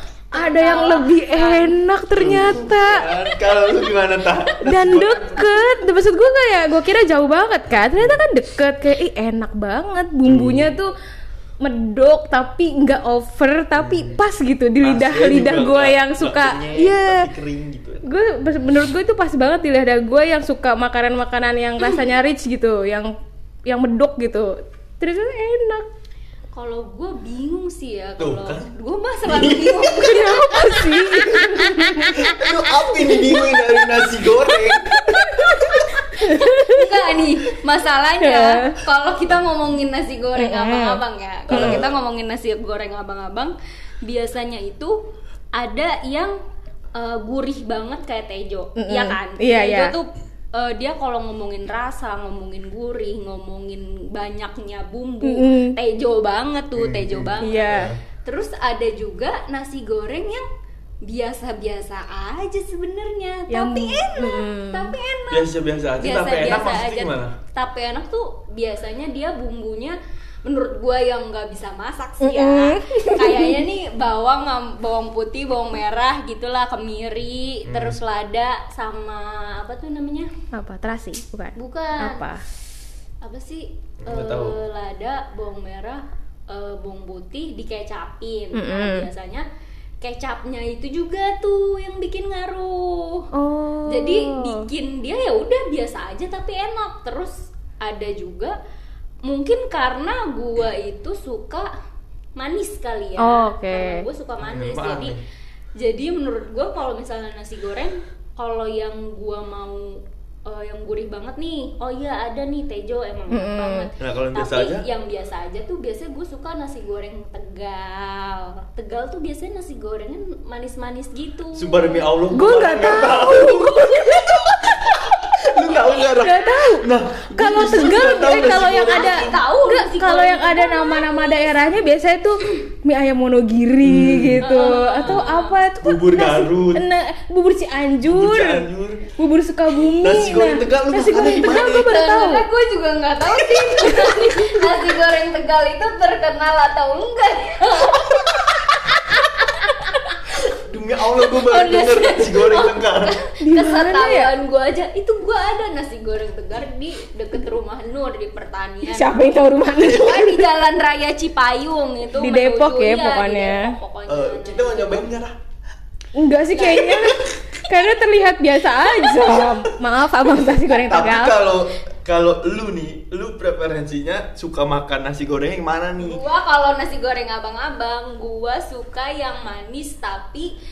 ada yang lebih enak ternyata Kan, kalau lu gimana ta dan deket. Maksud gue kayak gue kira jauh banget kan, ternyata kan deket kayak ih enak banget bumbunya tuh medok tapi nggak over tapi pas gitu di lidah lidah gue yang suka iya iya kering gitu gue menurut gue itu pas banget di lidah gue yang suka makanan-makanan yang rasanya rich gitu yang yang medok gitu terus enak Kalau gue bingung sih ya Tuh, kalau kan. gue mah selalu bingung. kenapa sih lu apa ini bingung dari nasi goreng Enggak nih Ya. masalahnya kalau kita ngomongin nasi goreng Mm-mm. abang-abang ya. Kalau Iya. Mm. kita ngomongin nasi goreng abang-abang biasanya itu ada yang eh, gurih banget kayak tejo, Mm-mm. iya kan? Iya, tejo iya. tuh eh, dia kalau ngomongin rasa, ngomongin gurih, ngomongin banyaknya bumbu, Mm-mm. tejo banget tuh, tejo Mm-mm. banget. iya Terus ada juga nasi goreng yang biasa-biasa aja sebenarnya, Yang- tapi enak, mm. tapi enak. biasa biasa aja tapi enak maksudnya gimana Tapi enak tuh biasanya dia bumbunya menurut gua yang nggak bisa masak sih Mm-mm. ya. Kayaknya nih bawang am- bawang putih, bawang merah gitulah, kemiri, Hmm. terus lada sama apa tuh namanya? apa terasi bukan Bukan. apa Apa sih? Nggak Eh, tahu. lada, bawang merah, eh, bawang putih dikecapin. Nah, Mm-mm. biasanya kecapnya itu juga tuh yang bikin ngaruh oh jadi bikin dia ya udah biasa aja tapi enak terus ada juga mungkin karena gua itu suka manis kali ya Oh, oke. karena gua suka manis Hmm, jadi maaf. jadi menurut gua kalau misalnya nasi goreng kalau yang gua mau eh, yang gurih banget nih oh iya ada nih tejo emang enak Mm-mm. banget Nah, kalau yang tapi biasa aja? yang biasa aja tuh biasanya gue suka nasi goreng tegal tegal tuh biasanya nasi gorengnya manis-manis gitu sumpah demi allah gue nggak tahu lu tahu nggak Ra? nggak tahu nah kalau justru tegal nggak tahu nasi eh, kalau yang goreng. ada Tahu, nggak, nasi kalau goreng yang ada nama-nama daerahnya biasanya tuh mie ayam monogiri gitu atau apa tuh kan Hmm. Bubur nasi- Garut. na- bubur Cianjur Bubur Cianjur. bubur Sukabumi Nasi goreng nah, Tegal lu nasi makannya goreng di mana? tegal gue baru tahu Sebenarnya gue juga nggak tahu sih nasi goreng tegal itu terkenal atau enggak. demi allah gue baru Oh, denger nasi- nasi goreng tegal Di mana ya? Kesetahuan gue aja itu gue ada nasi goreng tegar di deket rumah Nur di pertanian. siapa yang tahu rumah lu Pokoknya di Jalan Raya Cipayung itu Di menuju- Depok ya, iya, di pokoknya. Depok, pokoknya. Eh, kita mau nyobain nggak Ra? enggak sih Iya. kayaknya karena terlihat biasa aja maaf abang nasi goreng Eh, tapi tegal kalau kalau lu nih, lu preferensinya suka makan nasi goreng yang mana nih? Gua kalau nasi goreng abang-abang, gua suka yang manis tapi